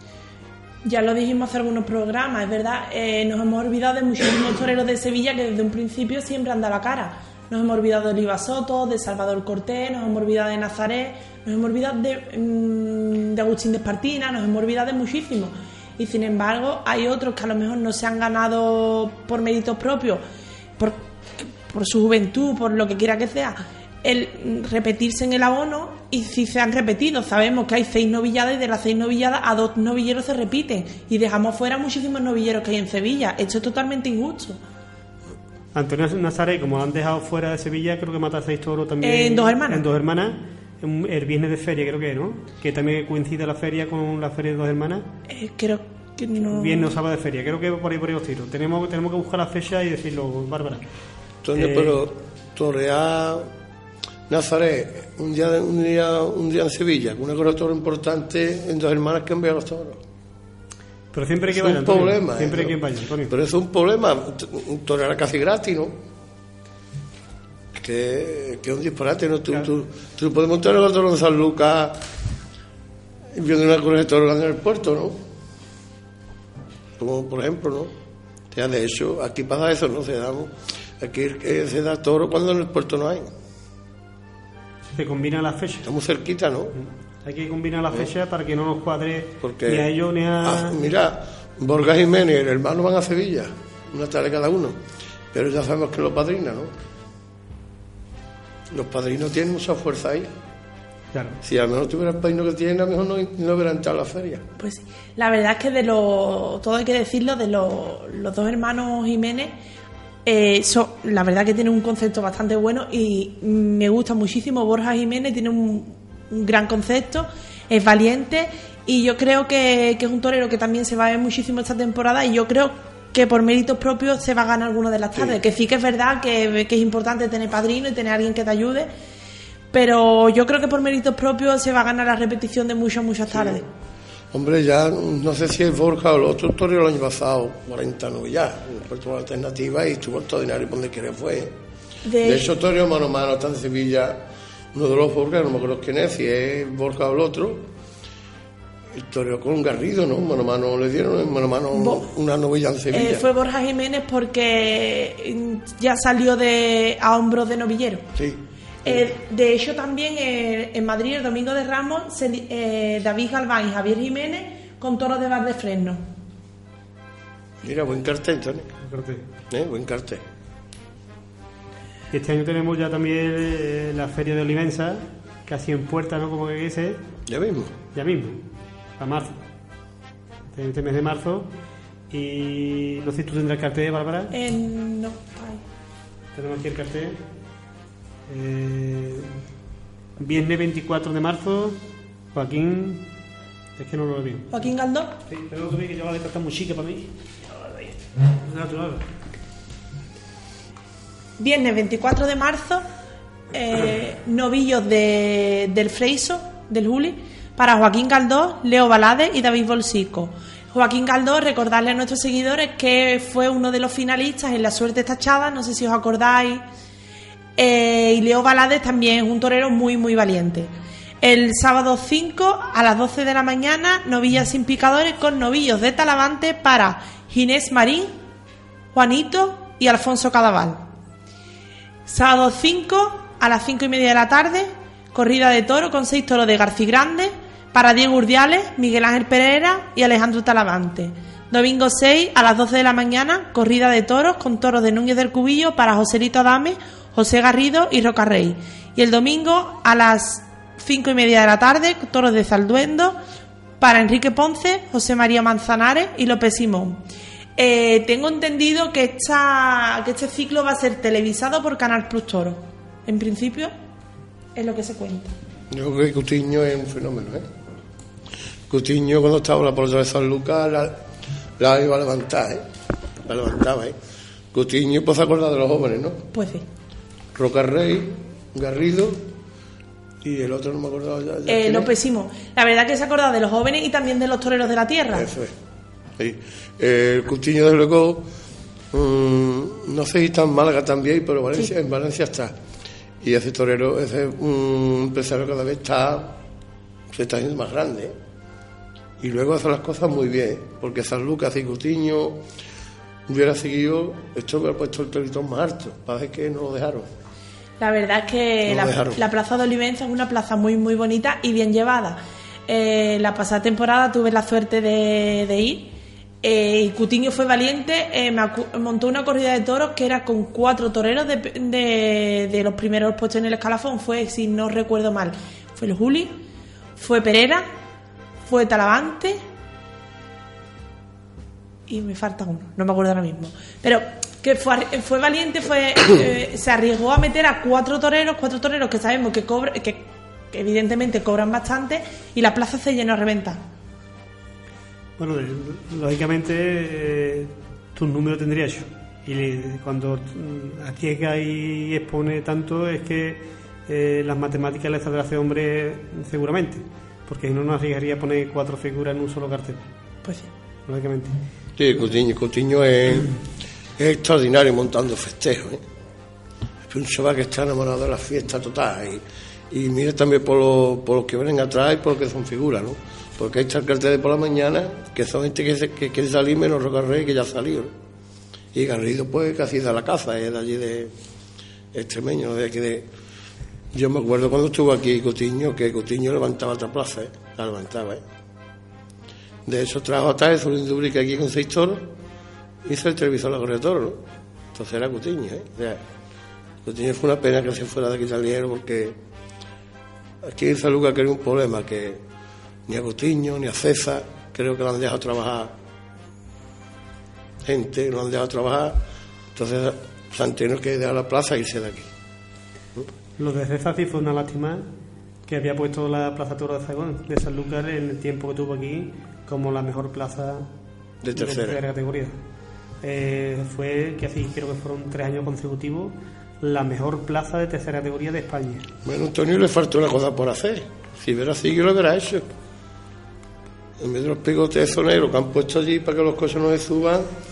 Ya lo dijimos hace algunos programas, es verdad, eh, nos hemos olvidado de muchísimos toreros de Sevilla que desde un principio siempre han dado la cara. Nos hemos olvidado de Oliva Soto, de Salvador Cortés, nos hemos olvidado de Nazaret, nos hemos olvidado de, mm, de Agustín de Espartina, nos hemos olvidado de muchísimos. Y sin embargo, hay otros que a lo mejor no se han ganado por méritos propios, por, por su juventud, por lo que quiera que sea, el repetirse en el abono y si se han repetido, sabemos que hay seis novilladas y de las seis novilladas a dos novilleros se repiten y dejamos fuera muchísimos novilleros que hay en Sevilla. Esto es totalmente injusto. Antonio Nazaret, como han dejado fuera de Sevilla, creo que mata seis toros también. En Dos Hermanas. En dos hermanas, el viernes de feria, creo que, ¿no? Que también coincide la feria con la feria de dos hermanas. Eh, creo que no. Viernes o sábado de feria, creo que por ahí por ahí os tiro. Tenemos, tenemos que buscar la fecha y decirlo, Bárbara. Antonio, Eh, pero torear Nazaret un día, un día un día en Sevilla, con una cosa toro importante en dos hermanas que envían los toros. Pero siempre hay que Es vaya, un Antonio. problema. Siempre ¿eh? hay que vaya, Antonio. Pero es un problema. Un torear casi gratis, ¿no? Que, que es un disparate, ¿no? Tú, Claro. tú, tú puedes montar el toro en San Lucas y viendo una correa de toro en el puerto, ¿no? Como por ejemplo, ¿no? Ya de hecho, aquí pasa eso, ¿no? Se da, aquí eh, se da toro cuando en el puerto no hay. Se combina las fechas. Estamos cerquita, ¿no? Hay que combinar las fechas para que no nos cuadre Porque, ni a ellos ni a... Ah, mira, Borja Jiménez y el hermano van a Sevilla, una tarde cada uno. Pero ya sabemos que los padrinos, ¿no? Los padrinos tienen mucha fuerza ahí. Claro. Si a lo mejor tuviera el padrino que tienen, a lo mejor no, no hubieran entrado a la feria. Pues sí. La verdad es que de los. Todo hay que decirlo, de los, los dos hermanos Jiménez. eh, son- la verdad que tienen un concepto bastante bueno y me gusta muchísimo. Borja Jiménez tiene un, un gran concepto, es valiente y yo creo que, que es un torero que también se va a ver muchísimo esta temporada y yo creo que por méritos propios se va a ganar alguna de las tardes. Que sí que es verdad que, que es importante tener padrino y tener alguien que te ayude, pero yo creo que por méritos propios se va a ganar la repetición de muchas, muchas tardes. Hombre, ya no sé si es Borja o el otro torero el año pasado, 40 no ya, de la alternativa y estuvo extraordinario donde quiera fue. De- De hecho, torero mano a mano está en Sevilla, uno de los Borja, no me acuerdo quién es, si es Borja o el otro. Toreó con Garrido, ¿no? Mano a mano le dieron, mano a mano una novilla en Sevilla. Eh, fue Borja Jiménez porque mm, ya salió de a hombros de novillero. Sí. Eh, de hecho, también eh, en Madrid, el domingo de Ramos, se- eh, David Galván y Javier Jiménez con toros de bar de fresno. Mira, buen cartel, Tony. ¿Eh? Buen cartel. Y este año tenemos ya también eh, la feria de Olivenza, casi en puerta, ¿no? Como que dice, Ya mismo. ya mismo, a marzo. Este- Este mes de marzo. Y no sé si tú tendrás el cartel, Bárbara. Eh, no, ay. Tenemos aquí el cartel. Eh, viernes 24 de marzo, Joaquín. Es que no lo veo bien. Joaquín Galdós. Sí, pero que yo la letra está muy chica para mí. Natural. Viernes 24 de marzo, eh, novillos de, del Freiso, del Juli, para Joaquín Galdós, Leo Balade y David Bolsico. Joaquín Galdós, recordarle a nuestros seguidores que fue uno de los finalistas en La Suerte Tachada, no sé si os acordáis. Eh, y Leo Balades también es un torero muy, muy valiente. El sábado 5 a las 12 de la mañana, novillas sin picadores con novillos de Talavante para Ginés Marín, Juanito y Alfonso Cadaval. Sábado 5 a las 5 y media de la tarde, corrida de toro con seis toros de García Grande para Diego Urdiales, Miguel Ángel Pereira y Alejandro Talavante. Domingo 6 a las 12 de la mañana, corrida de toros con toros de Núñez del Cubillo para Joselito Adame, José Garrido y Roca Rey. Y el domingo a las 5 y media de la tarde, toros de Zalduendo para Enrique Ponce, José María Manzanares y López Simón. Eh, tengo entendido que, esta, que este ciclo va a ser televisado por Canal Plus Toro. En principio, es lo que se cuenta. Yo creo que Cutiño es un fenómeno, ¿eh? Cutiño cuando estaba en la puerta de San Lucas la, la iba a levantar, ¿eh? La levantaba, ¿eh? Cutiño, pues se acuerda de los jóvenes, ¿no? Pues sí. Roca Rey, Garrido y el otro no me acordaba ya. ya Eh. López Simón. La verdad que se ha acordado de los jóvenes y también de los toreros de la tierra. Eso es. Sí. El Cutiño, desde luego, mm, no sé si está en Málaga también, pero Valencia, en Valencia está. Y ese torero, ese mm, empresario cada vez está, se está haciendo más grande. ¿eh? Y luego hace las cosas muy bien, porque San Lucas y Cutiño hubiera seguido, esto hubiera puesto el pelotón más alto, parece que no lo dejaron. La verdad es que No la, la plaza de Olivenza es una plaza muy, muy bonita y bien llevada. Eh, la pasada temporada tuve la suerte de, de ir. eh, y Cutiño fue valiente, eh, me montó una corrida de toros que era con cuatro toreros de, de- de los primeros puestos en el escalafón. Fue, si no recuerdo mal, fue el Juli, fue Pereira, fue Talavante y me falta uno, no me acuerdo ahora mismo. Pero que fue, arri- fue valiente, fue eh, se arriesgó a meter a cuatro toreros, cuatro toreros que sabemos que, cobra, que, evidentemente cobran bastante y la plaza se llenó a reventar. Bueno, eh, lógicamente eh, tu número tendría eso. Y cuando mm, arriesga y expone tanto es que eh, las matemáticas le saldrá a ese hombre seguramente. Porque no, no arriesgaría a poner cuatro figuras en un solo cartel. Pues sí. Lógicamente. Sí, Cutiño, Cutiño es, es extraordinario montando festejos. ¿eh? Es un chaval que está enamorado de la fiesta total. Y, y mira también por, los- por los que vienen atrás y por los que son figuras, ¿no? Porque ahí está el cartel de por la mañana, que son gente que, se- que quiere salir menos Roca Rey, que ya salió. ¿no? Y Garrido, pues casi de la caza, es de allí de extremeño, de aquí de. Yo me acuerdo cuando estuvo aquí Cutiño, que Cutiño levantaba otra plaza, ¿eh? La levantaba, ¿eh? De eso trajo hasta eso, un Dubrique aquí con seis toros, hizo el televisor la correa ¿no? Entonces era Cutiño, ¿eh? O sea, Cutiño fue una pena que se fuera de aquí porque aquí en San Lucas que era un problema, que ni a Cutiño ni a César creo que lo han dejado trabajar gente, lo han dejado trabajar, entonces se tenido que dejar la plaza e irse de aquí. Lo de sí fue una lástima que había puesto la Plaza Toro de Zagón, de Sanlúcar en el tiempo que tuvo aquí como la mejor plaza De tercera. categoría. Eh, fue que así creo que fueron tres años consecutivos la mejor plaza de tercera categoría de España. Bueno, Antonio le faltó una cosa por hacer. Si hubiera seguido, lo hubiera hecho. En vez de los picotes soneros que han puesto allí para que los coches no se suban,